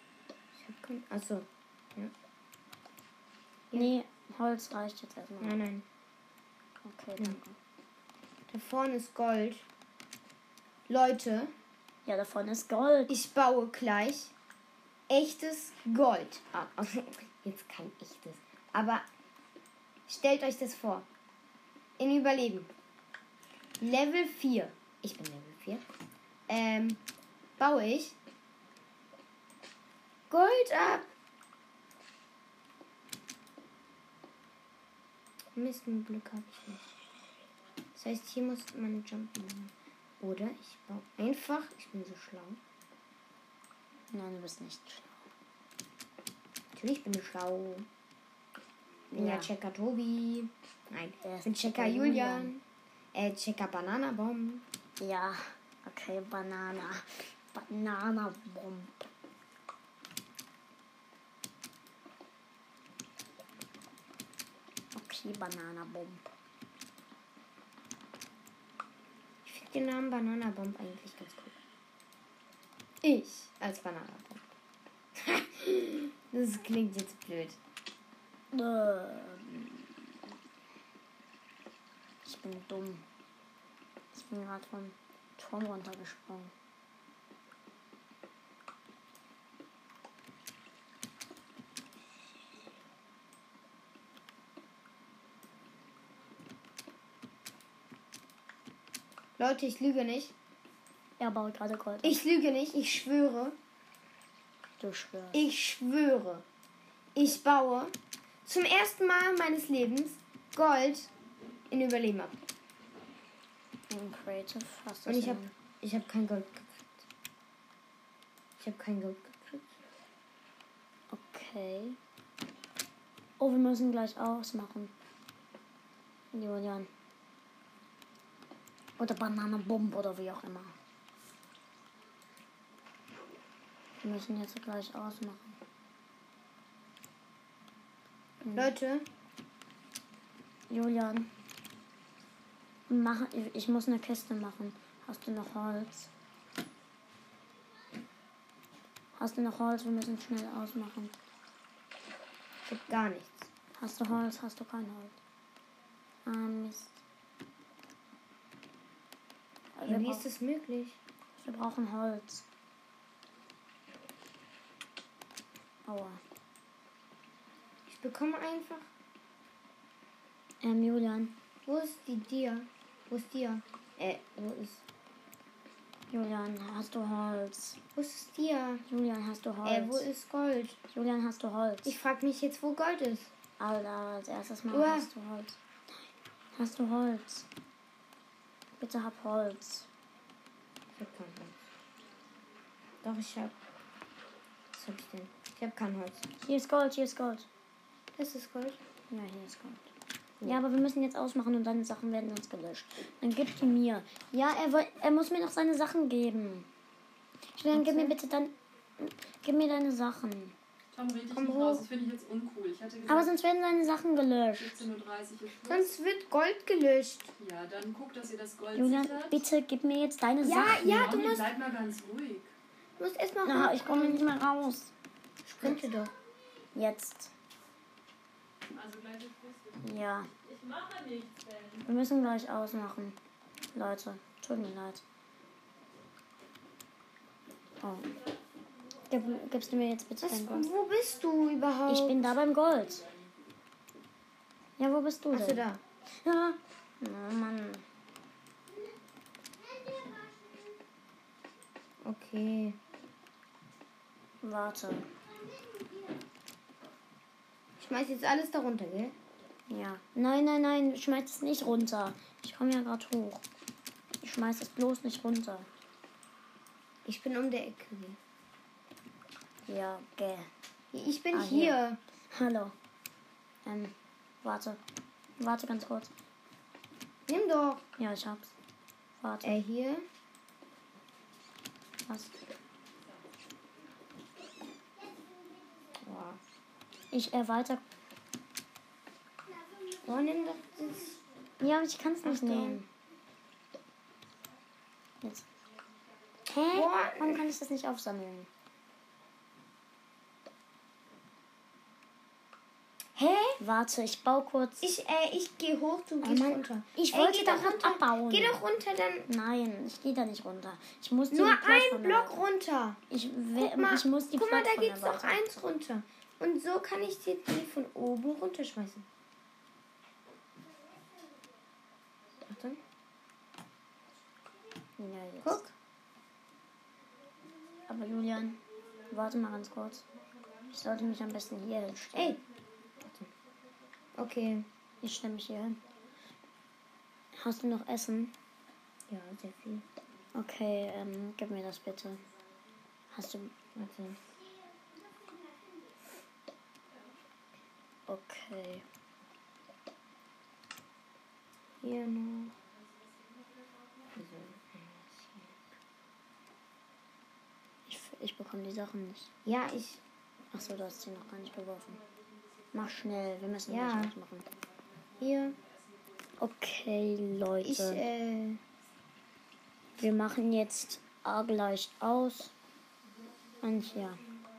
Ich hab kein, achso, Ja. Nee, Holz reicht jetzt erstmal. nein, nein. Okay, Ja. danke. Da vorne ist Gold. Leute, Ja, davon ist Gold. ich baue gleich echtes Gold ab. Jetzt kein echtes. Aber stellt euch das vor. In Überleben. Level 4. Ich bin Level 4. Ähm, baue ich Gold ab. Mist, ein Glück habe ich nicht. Das heißt, hier muss man jumpen. Oder ich baue einfach, ich bin so schlau. Nein, du bist nicht schlau. Natürlich bin ich schlau. Bin ja, Ja. Checker Tobi. Nein, Er ist bin Checker Checker Julian. Äh, Checker Bananabomb. Ja, okay, Banana. Bananabomb. Okay, Bananabomb. Ich finde den Namen Bananabomb eigentlich ganz cool. Ich als Bananabomb. das klingt jetzt blöd. Ähm, ich bin dumm. Ich bin gerade vom Turm runtergesprungen. Leute, ich lüge nicht. Er baut gerade Gold. Ich lüge nicht, ich schwöre. du schwörst. Ich schwöre. Ich baue zum ersten Mal meines Lebens Gold in Überleben ab. In Creative hast du Und es ich habe in- ich hab kein Gold gekriegt. Ich habe kein Gold gekriegt. Okay. Oh, wir müssen gleich ausmachen. Julian. Oder Bananenbomb oder wie auch immer. Wir müssen jetzt gleich ausmachen. Leute, Julian. Mach, ich- ich muss eine Kiste machen. Hast du noch Holz? Hast du noch Holz? Wir müssen schnell ausmachen. ich habe gar nichts. Hast du Holz? Hast du kein Holz? Ah, Mist. Ja, wir, wie brauch, ist das möglich? wir brauchen Holz. Aua. Ich bekomme einfach. Ähm, Julian. Wo ist die Dia? Wo ist Dia? Äh, wo ist. Julian, hast du Holz? Wo ist Dia? Julian, hast du Holz? Äh, wo ist Gold? Julian, hast du Holz? Ich frage mich jetzt, wo Gold ist. Alter, als erstes Mal Uah. hast du Holz. Nein. Hast du Holz? Bitte hab Holz. Ich hab kein Holz. Doch, ich hab. Was hab ich denn? Ich hab kein Holz. Hier ist Gold, hier ist Gold. Das ist Gold. Ja, hier ist Gold. Ja, aber wir müssen jetzt ausmachen und deine Sachen werden sonst gelöscht. Dann gib die mir. Ja, er, woll- er muss mir noch seine Sachen geben. Julian, gib mir bitte dann. Gib mir deine Sachen. Tom, red dich Komm nicht hoch. raus, das finde ich jetzt uncool. Ich hatte Aber gesagt, sonst werden deine Sachen gelöscht. 17.30 Uhr ist Schluss. Sonst wird Gold gelöscht. Ja, dann guck, dass ihr das Gold Julian, sichert. bitte gib mir jetzt deine Ja, Sachen. ja, Tommy, du musst. Bleib mal ganz ruhig. Du musst erstmal. Na, ich komme nicht mehr raus. Sprinte doch. Jetzt. Also gleich ist Schluss. Ja. Ich mache nichts, Ben. Wir müssen gleich ausmachen. Leute, tut mir leid. Oh. Gib, gibst du mir jetzt bitte Was, dein Gold? wo bist du überhaupt? Ich bin da beim Gold. Ja, wo bist du Achso, denn? da. Ja. Oh Mann. Okay. Warte. Ich schmeiß jetzt alles darunter, gell? Ja. Nein, nein, nein. Schmeiß es nicht runter. Ich komme ja gerade hoch. Ich schmeiß es bloß nicht runter. Ich bin um der Ecke. gell? Ja, gell. Ich bin Ah, hier. hier. Hallo. Ähm, warte. Warte ganz kurz. Nimm doch. Ja, ich hab's. Warte. Äh, hier. Was? Boah. Ich äh, erweitere. Boah, Oh, nimm doch das. Ja, aber ich kann es nicht Achtung. nehmen. Jetzt. Hä? Boah. Warum kann ich das nicht aufsammeln? Hä? Warte, ich baue kurz. Ich, äh, ich gehe hoch, du gehst Mann, runter. Ah, ich Ey, wollte geh da doch runter. abbauen. Geh doch runter, dann Nein, ich gehe da nicht runter. Ich muss Nur die Plattform ein Block erweitern. runter. Ich, Guck we- mal, ich muss die guck mal da Plattform geht's doch erweitern. eins runter. Und so kann ich dir die von oben runterschmeißen. Achtung, Ja, jetzt. guck. Aber Julian, warte mal ganz kurz. Ich sollte mich am besten hier hinstellen. Ey. Okay. Ich stelle mich hier hin. Hast du noch Essen? Ja, sehr viel. Okay, ähm, gib mir das bitte. Hast du. Warte. Okay. Hier noch. Also, Ich, ich bekomme die Sachen nicht. Ja, ich. Achso, du hast sie noch gar nicht geworfen. Mach schnell, wir müssen Ja. ja. gleich machen. Hier. Okay, Leute. Ich, äh. wir machen jetzt A gleich aus. Und ja.